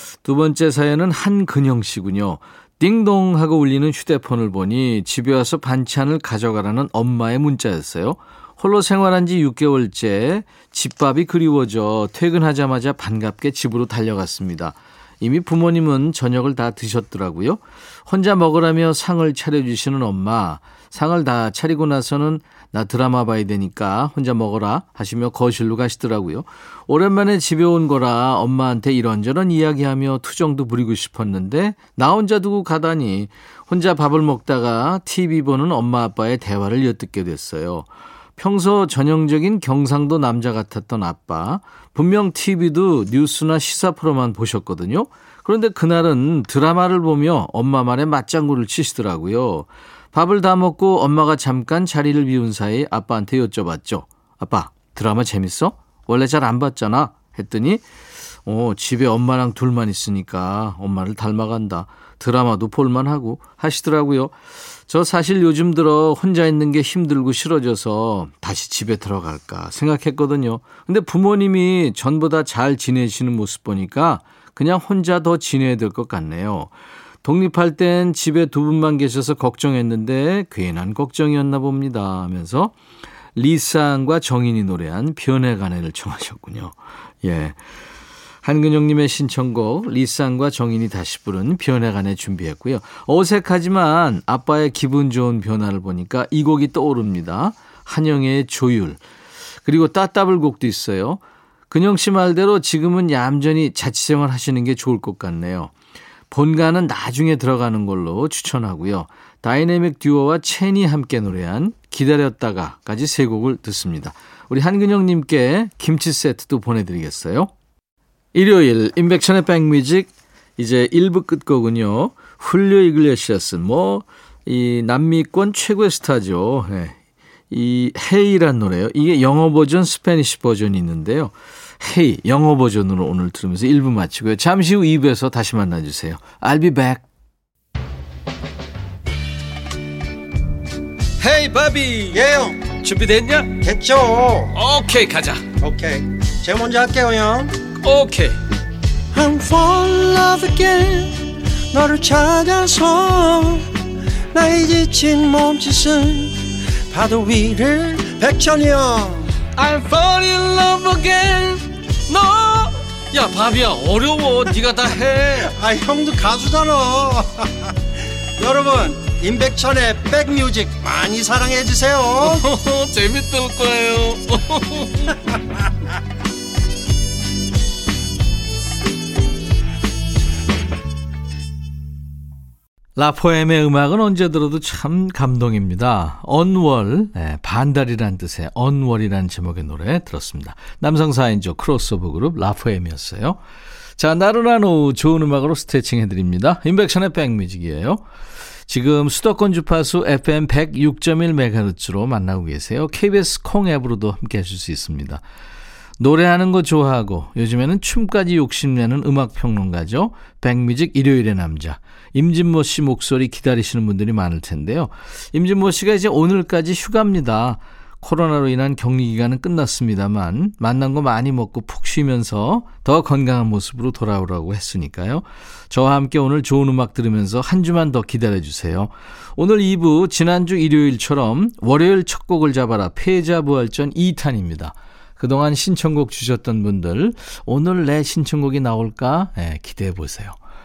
두 번째 사연은 한근영 씨군요. 띵동 하고 울리는 휴대폰을 보니 집에 와서 반찬을 가져가라는 엄마의 문자였어요. 홀로 생활한 지 6개월째 집밥이 그리워져 퇴근하자마자 반갑게 집으로 달려갔습니다. 이미 부모님은 저녁을 다 드셨더라고요. 혼자 먹으라며 상을 차려주시는 엄마. 상을 다 차리고 나서는 나 드라마 봐야 되니까 혼자 먹어라 하시며 거실로 가시더라고요. 오랜만에 집에 온 거라 엄마한테 이런저런 이야기하며 투정도 부리고 싶었는데 나 혼자 두고 가다니 혼자 밥을 먹다가 TV 보는 엄마 아빠의 대화를 엿듣게 됐어요. 평소 전형적인 경상도 남자 같았던 아빠. 분명 TV도 뉴스나 시사 프로만 보셨거든요. 그런데 그날은 드라마를 보며 엄마 말에 맞장구를 치시더라고요. 밥을 다 먹고 엄마가 잠깐 자리를 비운 사이 아빠한테 여쭤봤죠. 아빠, 드라마 재밌어? 원래 잘 안 봤잖아. 했더니, 어, 집에 엄마랑 둘만 있으니까 엄마를 닮아간다. 드라마도 볼만하고 하시더라고요. 저 사실 요즘 들어 혼자 있는 게 힘들고 싫어져서 다시 집에 들어갈까 생각했거든요. 근데 부모님이 전보다 잘 지내시는 모습 보니까 그냥 혼자 더 지내야 될 것 같네요. 독립할 땐 집에 두 분만 계셔서 걱정했는데 괜한 걱정이었나 봅니다 하면서 리쌍과 정인이 노래한 변해가네를 청하셨군요. 예. 한근영님의 신청곡 리쌍과 정인이 다시 부른 변해간에 준비했고요. 어색하지만 아빠의 기분 좋은 변화를 보니까 이 곡이 떠오릅니다. 한영의 조율 그리고 따따블 곡도 있어요. 근영 씨 말대로 지금은 얌전히 자취생활 하시는 게 좋을 것 같네요. 본가는 나중에 들어가는 걸로 추천하고요. 다이내믹 듀오와 첸이 함께 노래한 기다렸다가까지 세 곡을 듣습니다. 우리 한근영님께 김치 세트도 보내드리겠어요. 일요일 인백션의 백뮤직 이제 1부 끝곡은요. 훌리오 이글레시아스 뭐 이 남미권 최고의 스타죠. 네. 이 헤이란 노래요. 이게 영어 버전, 스페니시 버전이 있는데요. 헤이 영어 버전으로 오늘 들으면서 1부 마치고요. 잠시 후 2부에서 다시 만나 주세요. I'll be back. Hey, 바비. 예영. 준비됐냐? 됐죠 오케이 가자 오케이 제가 먼저 할게요 형 오케이. I'm fall in love again. 너를 찾아서 나의 지친 몸짓은 파도 위를 백천이 형 I'm fall in love again. 너야 밥이야 어려워. 네가 다 해. 아 형도 가수잖아. 여러분 임백천의 백뮤직 많이 사랑해 주세요. 재밌을 거예요 라포엠의 음악은 언제 들어도 참 감동입니다. 언월, 네, 반달이란 뜻의 언월이란 제목의 노래 들었습니다. 남성 4인조 크로스오버 그룹 라포엠이었어요. 자, 나른한 오후 좋은 음악으로 스트레칭 해드립니다. 인백션의 백뮤직이에요. 지금 수도권 주파수 FM 106.1MHz로 만나고 계세요. KBS 콩 앱으로도 함께 하실 수 있습니다. 노래하는 거 좋아하고 요즘에는 춤까지 욕심내는 음악평론가죠. 백뮤직 일요일의 남자. 임진모 씨 목소리 기다리시는 분들이 많을 텐데요. 임진모 씨가 이제 오늘까지 휴가입니다. 코로나로 인한 격리 기간은 끝났습니다만 만난 거 많이 먹고 푹 쉬면서 더 건강한 모습으로 돌아오라고 했으니까요. 저와 함께 오늘 좋은 음악 들으면서 한 주만 더 기다려 주세요. 오늘 2부 지난주 일요일처럼 월요일 첫 곡을 잡아라 패자 부활전 2탄입니다. 그동안 신청곡 주셨던 분들 오늘 내 신청곡이 나올까 네, 기대해 보세요.